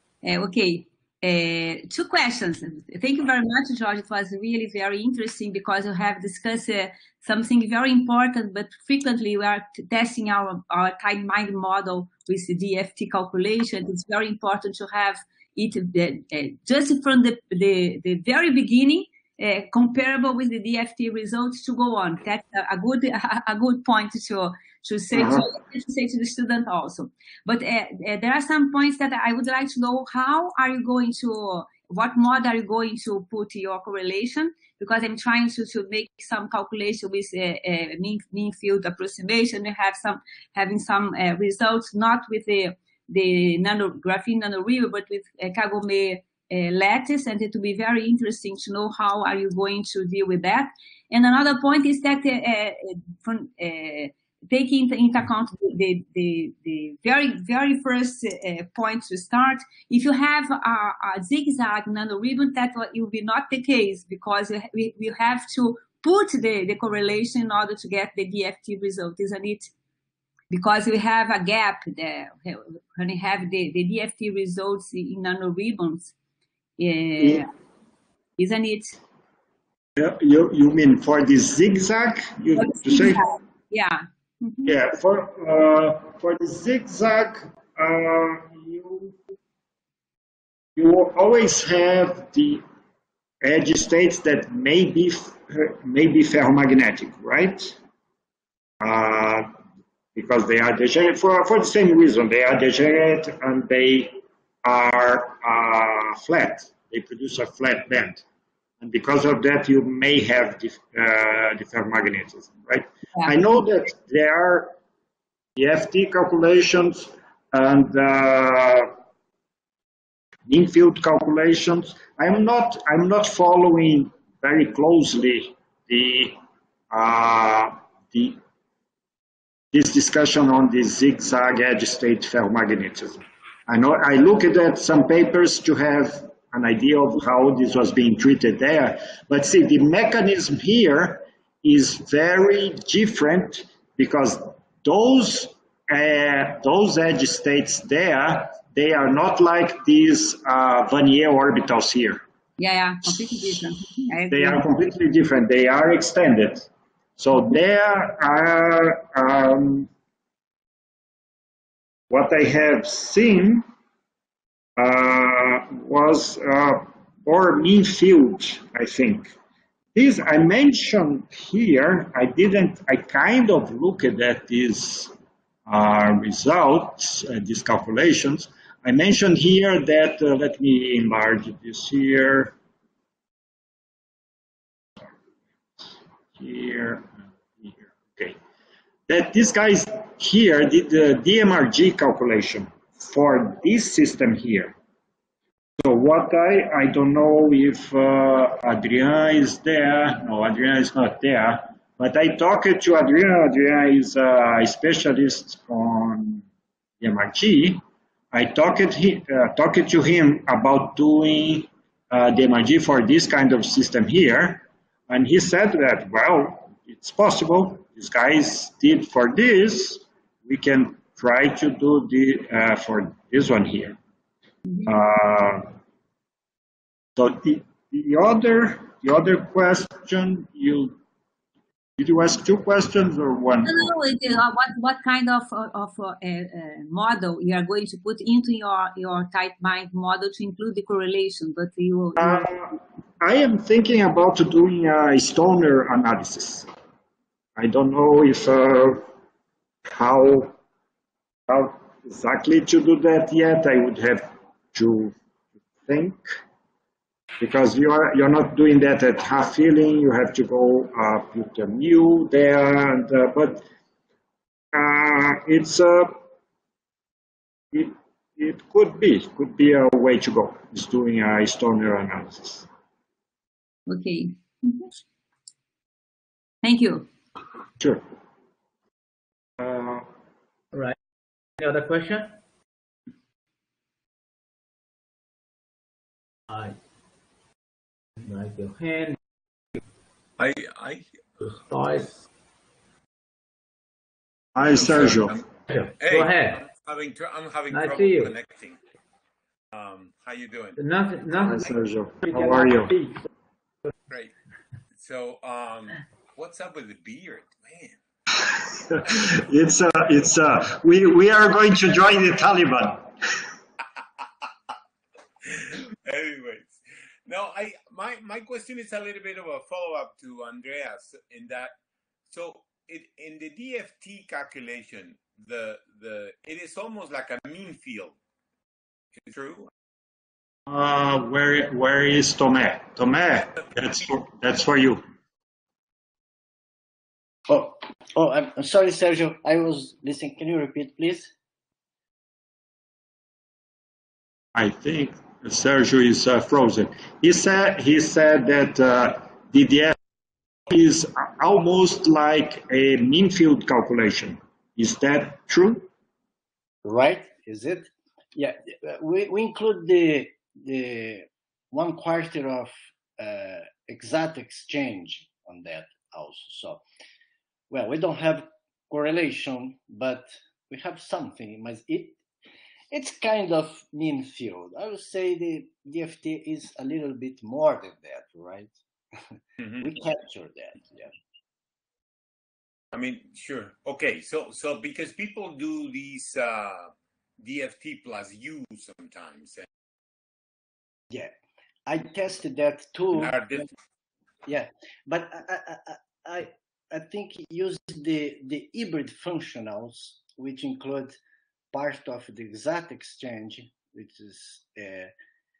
Uh, okay. Uh, two questions. Thank you very much, George. It was really very interesting because you have discussed uh, something very important, but frequently we are testing our, our tight binding model with the DFT calculation. It's very important to have it uh, uh, just from the, the, the very beginning uh, comparable with the DFT results to go on. That's a, a good a, good point to to say Uh-huh. to, to say to the student also. But uh, uh, there are some points that I would like to know. How are you going to what mod are you going to put your correlation? Because I'm trying to, to make some calculation with a uh, mean, mean field approximation. We have some having some uh, results not with the the nano graphene nanoribbon, but with uh, Kagome uh, lattice, and it will be very interesting to know how are you going to deal with that. And another point is that uh, uh, from, uh, taking into account the, the, the very, very first uh, point to start, if you have a, a zigzag nanoribbon, that will be not the case because we, we have to put the, the correlation in order to get the DFT result, isn't it? Because we have a gap there when we have the, the DFT results in nanoribbons, uh, isn't it? Yeah, You, you mean for the zigzag, you, you say? zigzag, Yeah. Mhm. Yeah, for, uh, for the zigzag, uh, you, you will always have the edge states that may be, may be ferromagnetic, right? Uh, because they are degenerate, for, for the same reason, they are degenerate and they are uh, flat. They produce a flat band. And because of that, you may have the, uh, the ferromagnetism, right? Yeah. I know that there are DFT calculations and uh, mean field calculations. I'm not, I'm not following very closely the, uh, the, this discussion on the zigzag edge state ferromagnetism. I know, I looked at some papers to have an idea of how this was being treated there, but see, the mechanism here is very different because those uh, those edge states there, they are not like these uh, Wannier orbitals here. Yeah, yeah, completely different. They are completely different. They are extended. So there are um, what I have seen uh, was uh, or mean field, I think. This I mentioned here, I didn't, I kind of looked at these uh, results, uh, these calculations. I mentioned here that, uh, let me enlarge this here. Here, here, okay. That these guys here did the DMRG calculation for this system here. So what I, I don't know if uh, Adrian is there. No, Adrian is not there. But I talked to Adrian. Adrian is a specialist on DMRG. I talked, uh, talked to him about doing uh, DMRG for this kind of system here. And he said that, well, it's possible. These guys did for this. We can try to do the uh, for this one here. Uh, so the, the other the other question you did you ask two questions or one? No, no, it uh, what what kind of uh, of uh, uh, model you are going to put into your your tight binding model to include the correlation? But you, you Uh, I am thinking about doing a Stoner analysis. I don't know if uh, how how exactly to do that yet. I would have to think because you are you're not doing that at half filling. You have to go uh, put a mu there, and uh, but uh, it's uh, it it could be could be a way to go. Is doing a Stoner analysis. okay. Mhm. Thank you. Sure. All right. Any other question? All right. Raise your hand I, I, to. Hi, Sergio. I'm- Sure. hey, Go ahead. I'm having, tr- I'm having Nice trouble to you. connecting. Um, how you doing? Nothing, Hi, nothing. Sergio. How are you? Great. So, um, what's up with the beard, man? It's uh, it's uh, we we are going to join the Taliban. Anyways, no, I my my question is a little bit of a follow up to Andreas in that. So, it in the DFT calculation, the the it is almost like a mean field. Is it true? Uh, where where is Tomé? Tomé, that's for, that's for you. Oh, oh, I'm, sorry, Sergio. I was listening. Can you repeat, please? I think Sergio is uh, frozen. He said he said that uh, DDF is almost like a mean field calculation. Is that true? Right? Is it? Yeah. We, we include the the one quarter of uh, exact exchange on that also. So, well, we don't have correlation, but we have something. It it's kind of mean field. I would say the DFT is a little bit more than that, right? Mhm. We capture that. Yeah. I mean, sure. Okay, so so because people do these uh, DFT plus U sometimes, Yeah, I tested that too. and are diff- Yeah, but I I I- I, think use the the hybrid functionals, which include part of the exact exchange, which is uh,